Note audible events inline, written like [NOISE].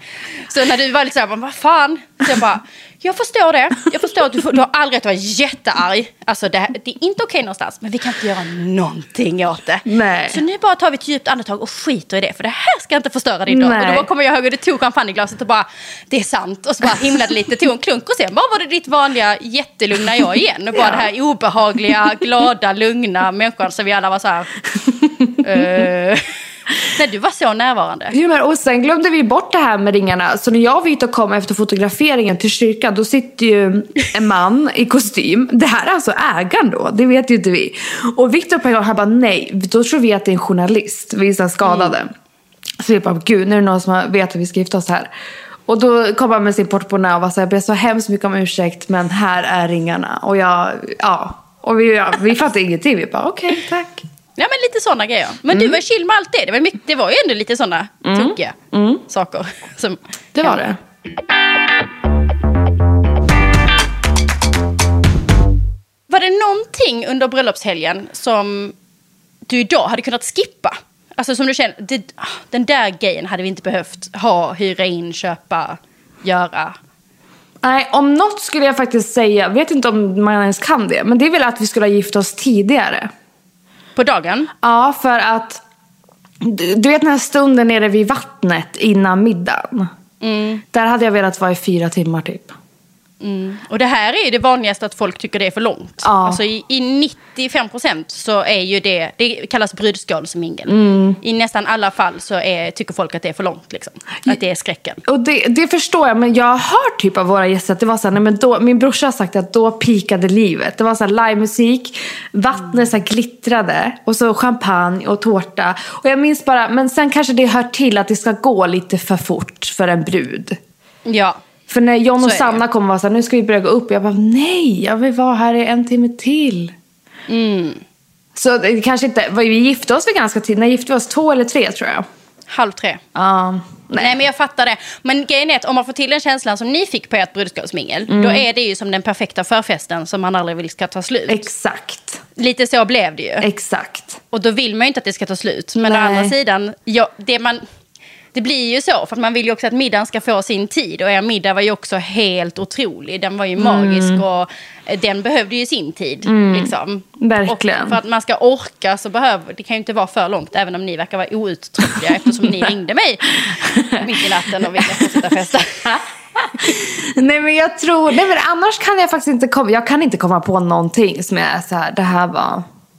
så när du var lite såhär, vad fan? Så jag bara, jag förstår det. Jag förstår att du, får, du har all rätt att vara jättearg. Alltså det, det är inte okej någonstans, men vi kan inte göra någonting åt det. Nej. Så nu bara tar vi ett djupt andetag och skiter i det, för det här ska inte förstöra din dag. Och då kommer jag ihåg hur du tog champagneglaset och bara, det är sant. Och så bara himlade lite, tog en klunk och sen bara var det ditt vanliga jättelugna jag igen. Och bara Ja. det här obehagliga, glada, lugna människan som vi alla var så här. [LAUGHS] Eh, [LAUGHS] Nej, du var så närvarande. Jo, men, och sen glömde vi bort det här med ringarna. Så när jag var ute och kom efter fotograferingen till kyrkan, då sitter ju en man i kostym. Det här är alltså ägaren då, det vet ju inte vi. Och Viktor på en gång, han bara nej, då tror vi att det är en journalist, vi är så skadade. Så vi bara, gud, nu är det någon som vet att vi ska gifta oss här. Och då kom han med sin portmonnä och var så här, jag ber så hemskt mycket om ursäkt, men här är ringarna. Och jag, ja. Och vi, ja, vi fattade ingenting, vi bara okej, tack. Ja, men lite sådana grejer. Men du var chill med allt det. Det var, mycket, det var ju ändå lite sådana tokiga saker. Som Det var det. Var det någonting under bröllopshelgen som du idag hade kunnat skippa? Alltså som du känner, det, den där grejen hade vi inte behövt ha, hyra in, köpa, göra. Nej, om något skulle jag faktiskt säga, vet inte om man ens kan det, men det är väl att vi skulle ha gift oss tidigare. På dagen? Ja, för att du du vet den här stunden nere vid vattnet innan middagen. Där hade jag velat vara i fyra timmar typ. Mm. Och det här är det vanligaste att folk tycker det är för långt. Ja. Alltså i, i 95% så är ju det, det kallas brudskålsmingel. Mm. I nästan alla fall så är, tycker folk att det är för långt. Liksom. Att det är skräcken. Och det, det förstår jag, men jag har hört typ av våra gäster att det var så här, nej men då, min brorsa har sagt att då pikade livet. Det var så här livemusik, vattnet så glittrade och så champagne och tårta. Och jag minns bara, men sen kanske det hör till att det ska gå lite för fort för en brud. Ja. För när John och. Sanna kom och var så här, nu ska vi börja gå upp. Jag bara, nej, jag vill vara här i en timme till. Mm. Så det kanske inte, vi gifte oss väl ganska tidigt. När gifte vi oss? Två eller tre tror jag. Halv tre. Ja, Nej. nej. men jag fattar det. Men grejen är att om man får till den känslan som ni fick på ert brudskålsmingel, Mm. då är det ju som den perfekta förfesten som man aldrig vill ska ta slut. Exakt, Lite så blev det ju. exakt. Och då vill man ju inte att det ska ta slut. Men å Nej. andra sidan, ja, det, man, det blir ju så. För att man vill ju också att middagen ska få sin tid. Och er middag var ju också helt otrolig. Den var ju magisk och eh, den behövde ju sin tid. Liksom. Verkligen. Och för att man ska orka så behöver, det kan ju inte vara för långt. Även om ni verkar vara outtröttliga [LAUGHS] eftersom ni ringde mig mitt i natten och ville fortsätta festa. [LAUGHS] Nej men jag tror, nej men annars kan jag faktiskt inte komma, jag kan inte komma på någonting som jag är så här, det här var,